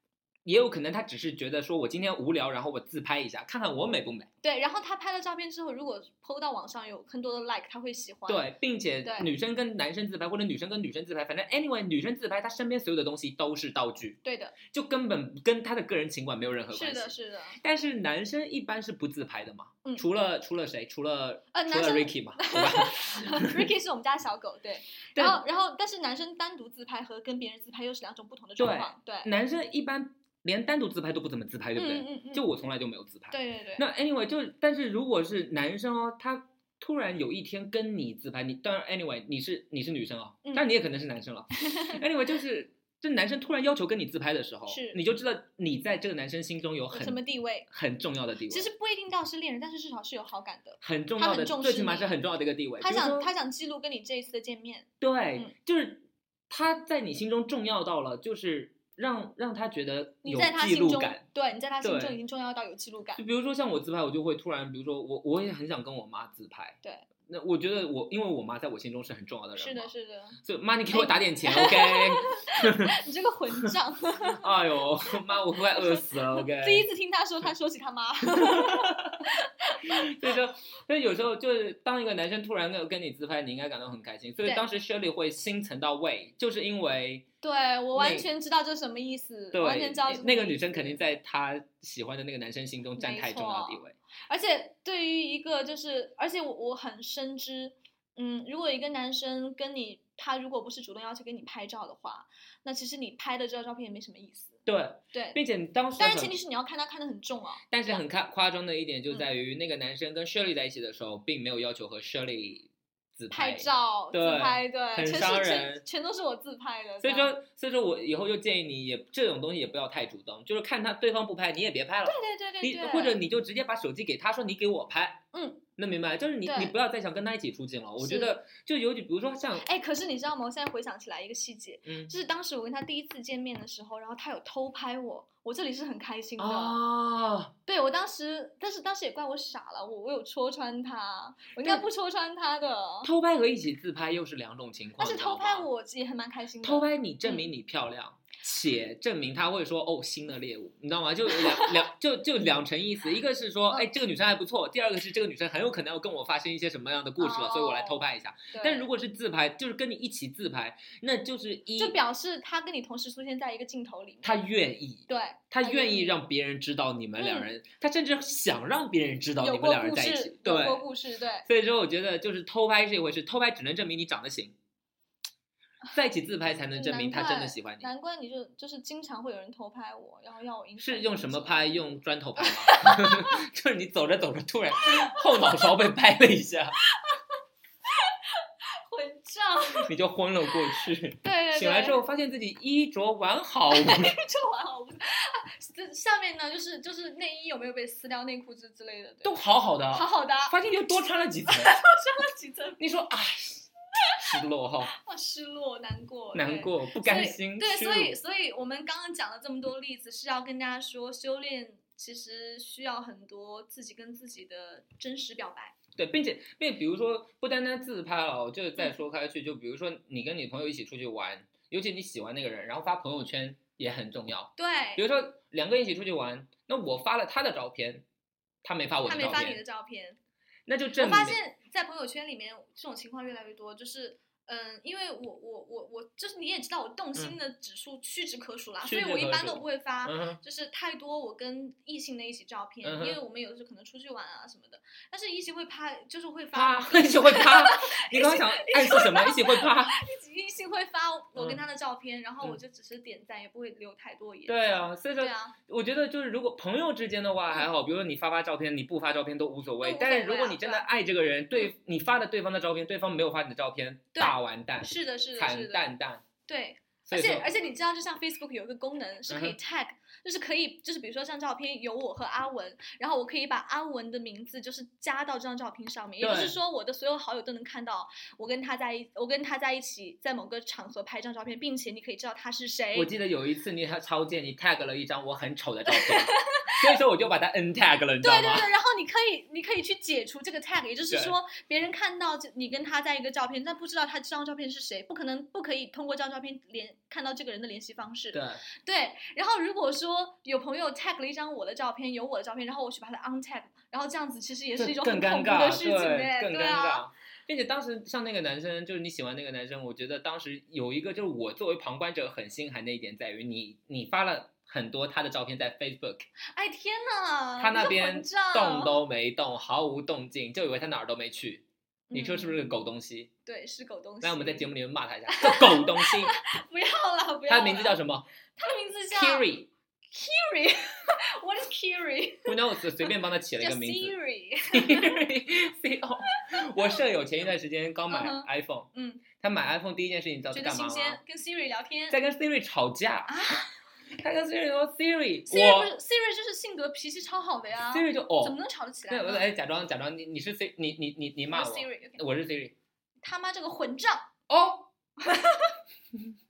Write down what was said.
也有可能她只是觉得说我今天无聊，然后我自拍一下，看看我美不美。对，然后他拍了照片之后，如果 PO 到网上有更多的 like，他会喜欢。，对，并且对女生跟男生自拍，或者女生跟女生自拍，反正 anyway，女生自拍，她身边所有的东西都是道具，对的，就根本跟她的个人情感没有任何是关系。的，是的。但是男生一般是不自拍的嘛，嗯除了除了谁？除了、呃除男了生 Ricky 嘛， 对吧？ Ricky 是我们家的小狗， 对。对然后，然后，但是男生单独自拍和跟别人自拍又是两种不同的状对况，对。男生一般连单独自拍都不怎么自拍，对不对？嗯嗯嗯，就我从来就没有自拍。对对对，那 anyway 就是，但是如果是男生哦，他突然有一天跟你自拍，你当然 anyway 你是你是女生哦，嗯 但你也可能是男生了。anyway 就是这男生突然要求跟你自拍的时候，是你就知道你在这个男生心中有有什么很地位？很重要的地位，其实不一定到是恋人，但是至少是有好感的。很重他要很的，重最视起码你是很重要的一个地位。他比如想说他想记录跟你这一次的见面，对，嗯就是他在你心中重要到了，就是让让他觉得你有在他记心录中感。，对你在他心中对已经重要到有记录感就。比如说像我自拍，我就会突然，比如说我我也很想跟我妈自拍。对。那我觉得我，因为我妈在我心中是很重要的人是嘛的，是哎的， 所以妈，你给我打点钱，OK？ 你这个混账！哎呦，妈，我快饿 死了，OK？第一次听他说，他说起他妈，所以说，所以有时候就是当一个男生突然跟跟你自拍，你应该感到很开心。所以对当时 Shirley 会心疼到胃，就是因为对我完那全知道这是什么意思，对完全知道那个什么意女思生肯定在她喜欢的那个男生心中占没太重要地错位。而且对于一个就是，而且我我很深知，嗯，如果一个男生跟你，他如果不是主动要求给你拍照的话，那其实你拍的这张照片也没什么意思。对，对，并且你当时但是很前提是你要看他看得很重啊。但是很夸夸张的一点就在嗯于，那个男生跟 Shirley 在一起的时候，并没有要求和 Shirley 自拍照、自对拍，对，很全是伤人全全都是我自拍的。所以这样，说，所以说我以后就建议你也这种东西也不要太主动，就是看他对方不拍，你也别拍了，对对对对你对，或者你就直接把手机给他说你给我拍，嗯，能明白？就是你对你不要再想跟他一起出镜了。我觉是得就有点，比如说像哎，可是你知道吗？我现在回想起来一个细节，嗯就是当时我跟他第一次见面的时候，然后他有偷拍我，我这里是很开心的。啊，对我当时，但是当时也怪我傻了，我我有戳穿他，我应该对不戳穿他的。偷拍和一起自拍又是两种情况，但是你知道偷拍吗我也还蛮开心的。偷拍你证嗯明你漂亮，且证明他会说哦新的猎物，你知道吗？就两两就就两层意思，一个是说嗯哎这个女生还不错，第二个是这个女生很有可能要跟我发生一些什么样的故事了，所以我来偷拍一下。哦对，但如果是自拍，就是跟你一起自拍，那就是一就表示他跟你同时出现在一个镜头里面，他愿意。对他他愿愿意意让别人知道你们两嗯人，他甚至想让别人知道有你们过两人故在一事起，，有对，过故事，对，所以说，我觉得就是偷拍是一回事，偷拍只能证明你长得行，在一起自拍才能证明他真的喜欢你。啊难怪你就就是经常会有人偷拍我，然后要我影是用什么拍？用砖头拍吗？ 就是你走着走着，突然后脑勺被拍了一下，混账！你就昏了过去。对对对，醒来之后，发现自己衣着 完好，就完好无啊，这下面呢就是就是内衣有没有被撕掉，内裤之之类的，对都好好好的，好的啊， 发现又多穿了几层。几针你说，哎，失落哈，哇，啊失落、难过、难对。过，不所甘以心，对，屈所以辱所以我们刚刚讲了这么多例子，是要跟大家说，修炼其实需要很多自己跟自己的真实表白。对，并且并且比如说不单单自拍了，我就是再说开去，就比如说你跟你朋友一起出去玩，尤其你喜欢那个人，然后发朋友圈也很重要。比对，如说两个人一起出去玩，那我发了他的照片，他没发我他的没照发你的片，照片，那就我证明发现，在朋友圈里面这种情况越来越多，就是。嗯，因为我我我我就是你也知道，我动心的指数屈指可数啦，所嗯屈以指我一可般都数不会发。嗯哼，就是太多我跟异性的一起照片，嗯哼因为我们有时候可能出去玩啊什么的，但是一起会啪，就是会发啪，一起会 啪，你刚刚想暗示什么？一起会啪，一起一起会发我跟嗯他的照片，然后嗯我就只是点赞，也不会留太多言。对，啊，所以说对啊，我觉得就是如果朋友之间的话还好，比如说你发发照片，你不发照片都无所谓都，无但是所如谓果啊你真对的啊爱这个人，对你发了对方的照片，对方没有发你的照片，对大完蛋，是的，是的，是惨的，淡淡。对。所而以且说而且你知道，就像 Facebook 有一个功能是可以嗯 tag，、就是可以就是比如说像照片有我和阿文，然后我可以把阿文的名字就是加到这张照片上面，也对就是说我的所有好友都能看到我跟他在一我跟他在一起在某个场合拍一张照片，并且你可以知道他是谁。我记得有一次你还超贱，你 tag 了一张我很丑的照片，所以说我就把它 n tag 了，你知道对吗对？对，然后你可以你可以去解除这个 tag，也就是对说别人看到这你跟他在一个照片，但不知道他这张照片是谁，不可能不可以通过这张照片联看到这个人的联系方式。对，对然后如果说有朋友 tag 了一张我的照片，有我的照片，然后我去把它 untag，然后这样子其实也是一这种更很尴恐怖尬，的事情哎，对，更对尴啊，尬。并且当时像那个男生，就是你喜欢那个男生，我觉得当时有一个就是我作为旁观者很心寒的一点在于你，你发了很多他的照片在 Facebook，哎天呐，他你那这边混账动都没动，毫无动静，就以为他哪儿都没去。你说是不嗯是个狗东西？对是狗东西？来，我们在节目目里面骂他一下，这狗东西，不要了，不要他的名字啦叫什么 他的名字叫？Kiri， Kiri，what is Kiri？ Who knows？随便帮他起了一叫个名字。 Siri。 C O，我舍友前一段时间刚买嗯哼 iPhone，嗯，他买 iPhone 第一件事情你知道觉得在干嘛新鲜吗？，跟 Siri 聊天。在跟 Siri 吵架。啊他跟 Siri 说 Siri 不：“Siri，是 Siri 就是性格脾气超好的我呀， Siri 怎就么哦，能吵得起来对，呢？我说哎，假装假装你你是 Siri，你你你你骂我我是，Siri，我是 Siri，他妈这个混账！哦